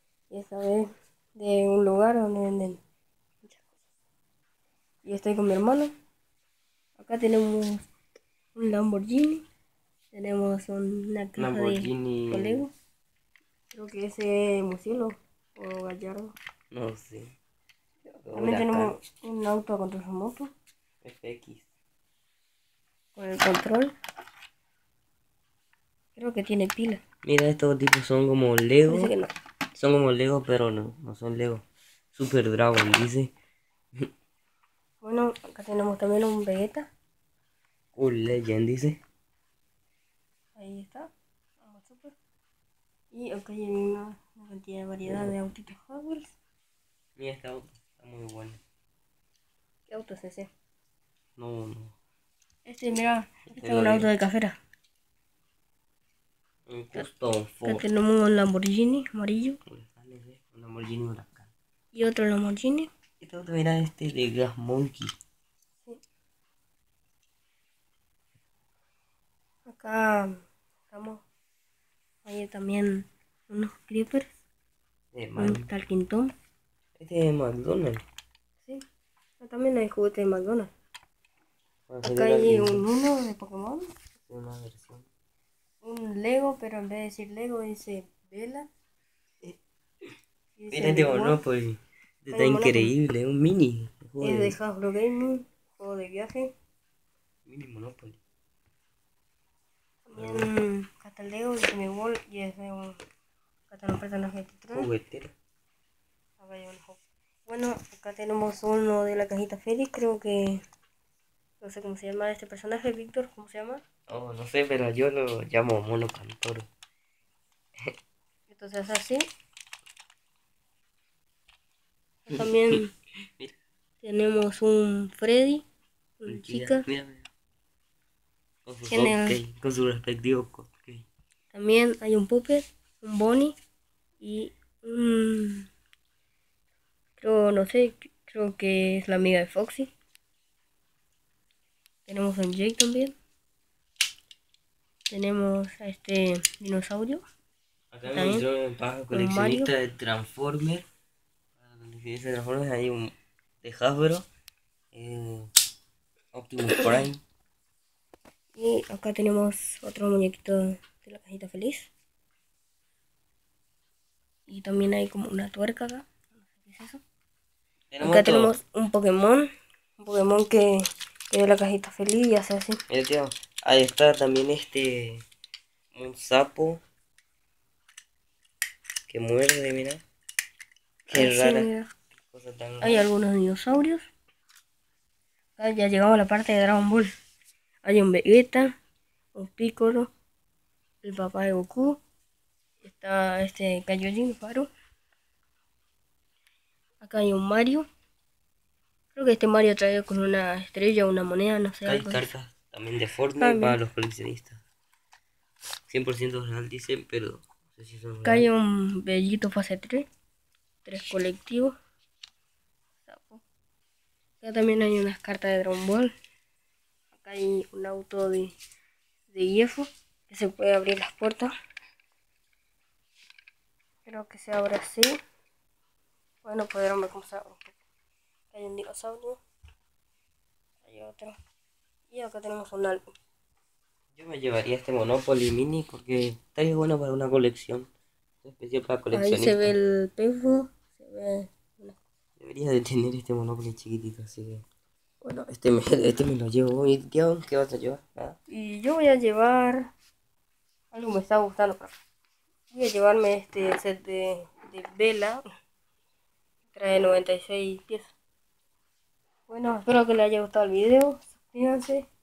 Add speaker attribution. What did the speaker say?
Speaker 1: Y esta vez de un lugar donde venden muchas cosas. Y estoy con mi hermano. Acá tenemos un Lamborghini. Tenemos una caja
Speaker 2: Lamborghini.
Speaker 1: de Lego. Creo que ese es Musielo o Gallardo.
Speaker 2: No sé.
Speaker 1: también tenemos un auto con control remoto
Speaker 2: FX.
Speaker 1: con el control. Creo que tiene pila
Speaker 2: Mira, estos tipos son como Lego.
Speaker 1: Dice que no.
Speaker 2: Son como Lego, pero no, no son Lego. Super Dragon, dice.
Speaker 1: Bueno, acá tenemos también un Vegeta.
Speaker 2: Cool Legend, dice.
Speaker 1: Ahí está. Vamos super. Y acá hay una, una cantidad de variedad de autitos Hot Wheels.
Speaker 2: Mira, este auto está muy bueno.
Speaker 1: ¿Qué auto es ese?
Speaker 2: No, no.
Speaker 1: Este, mira, este
Speaker 2: Este
Speaker 1: es un auto de carrera.
Speaker 2: Ford.
Speaker 1: tenemos un Lamborghini amarillo
Speaker 2: Un Lamborghini Huracán.
Speaker 1: y otro Lamborghini.
Speaker 2: Este auto era este de Gas Monkey.
Speaker 1: Acá estamos. Hay también unos creepers,
Speaker 2: De
Speaker 1: un
Speaker 2: Man.
Speaker 1: Talking Tom.
Speaker 2: Este es de McDonald's.
Speaker 1: Sí. También hay juguetes de McDonald's. Acá hay un uno de Pokémon.
Speaker 2: Una versión.
Speaker 1: Un Lego, pero en vez de decir Lego dice Vela.
Speaker 2: Eh. Mira
Speaker 1: Pokémon.
Speaker 2: Monopoly. Este está increíble, un mini. juego
Speaker 1: Es
Speaker 2: de-
Speaker 1: de Hasbro Gaming, juego de viaje.
Speaker 2: Mini Monopoly.
Speaker 1: También acá está el Lego, dice mi Wall y es de un.
Speaker 2: Juguetero.
Speaker 1: Acá hay un juego. Bueno, acá tenemos uno de la cajita Félix, creo que. No sé cómo se llama este personaje, Víctor, ¿cómo se llama?
Speaker 2: Oh, no sé, pero yo lo llamo Mono Cantor.
Speaker 1: Entonces es así. También
Speaker 2: Mira.
Speaker 1: tenemos un Freddy, una chica.
Speaker 2: Mira, mira. Con su cupcake, con su respectivo cupcake.
Speaker 1: También hay un Puppet, un Bonnie y un... Creo, no sé, creo que es la amiga de Foxy. Tenemos un Jake también. Tenemos a este dinosaurio.
Speaker 2: Acá
Speaker 1: También.
Speaker 2: me mostró en paja coleccionista de Transformers. Para coleccionista de Transformers hay un de Hasbro. Eh, Optimus Prime.
Speaker 1: Y acá tenemos otro muñequito de la cajita feliz. Y también hay como una tuerca acá. No sé qué es eso.
Speaker 2: Tenemos
Speaker 1: Acá
Speaker 2: todo.
Speaker 1: tenemos un Pokémon. Un Pokémon que, la cajita feliz y hace así.
Speaker 2: Mira, tío, ahí está también este. Un sapo. Que muerde, mira. Qué
Speaker 1: Ahí sí,
Speaker 2: rara.
Speaker 1: mira.
Speaker 2: Cosa tan
Speaker 1: Hay algunos dinosaurios. Acá ya llegamos a la parte de Dragon Ball. Hay un Vegeta, un Piccolo, el papá de Goku. Está este Kaioshin Faro. Acá hay un Mario. Creo que este Mario trae con una estrella o una moneda, no sé.
Speaker 2: Hay
Speaker 1: algo
Speaker 2: cartas también de Fortnite para los coleccionistas. 100% real dicen, pero no sé si son
Speaker 1: Acá hay
Speaker 2: real.
Speaker 1: un Bellito fase 3. Tres colectivos. Acá también hay unas cartas de Dragon Ball. Acá hay un auto de, de hierro que se puede abrir las puertas. Creo que se abre así. Bueno, podrán ver cómo se abre. Hay un dinosaurio. Hay otro. Y acá tenemos un álbum.
Speaker 2: Yo me llevaría este Monopoly Mini porque estaría bueno para una colección. Especial para
Speaker 1: Ahí
Speaker 2: coleccionistas.
Speaker 1: se ve el pejo. Se ve
Speaker 2: Debería de tener este Monopoly chiquitito, así que... Bueno, este me, este me lo llevo. ¿Y tío, qué vas a llevar? Nada.
Speaker 1: Y yo voy a llevar algo me está gustando. pero Voy a llevarme este set de, de vela. Trae 96 piezas. Bueno, espero que les haya gustado el video. Suscríbanse,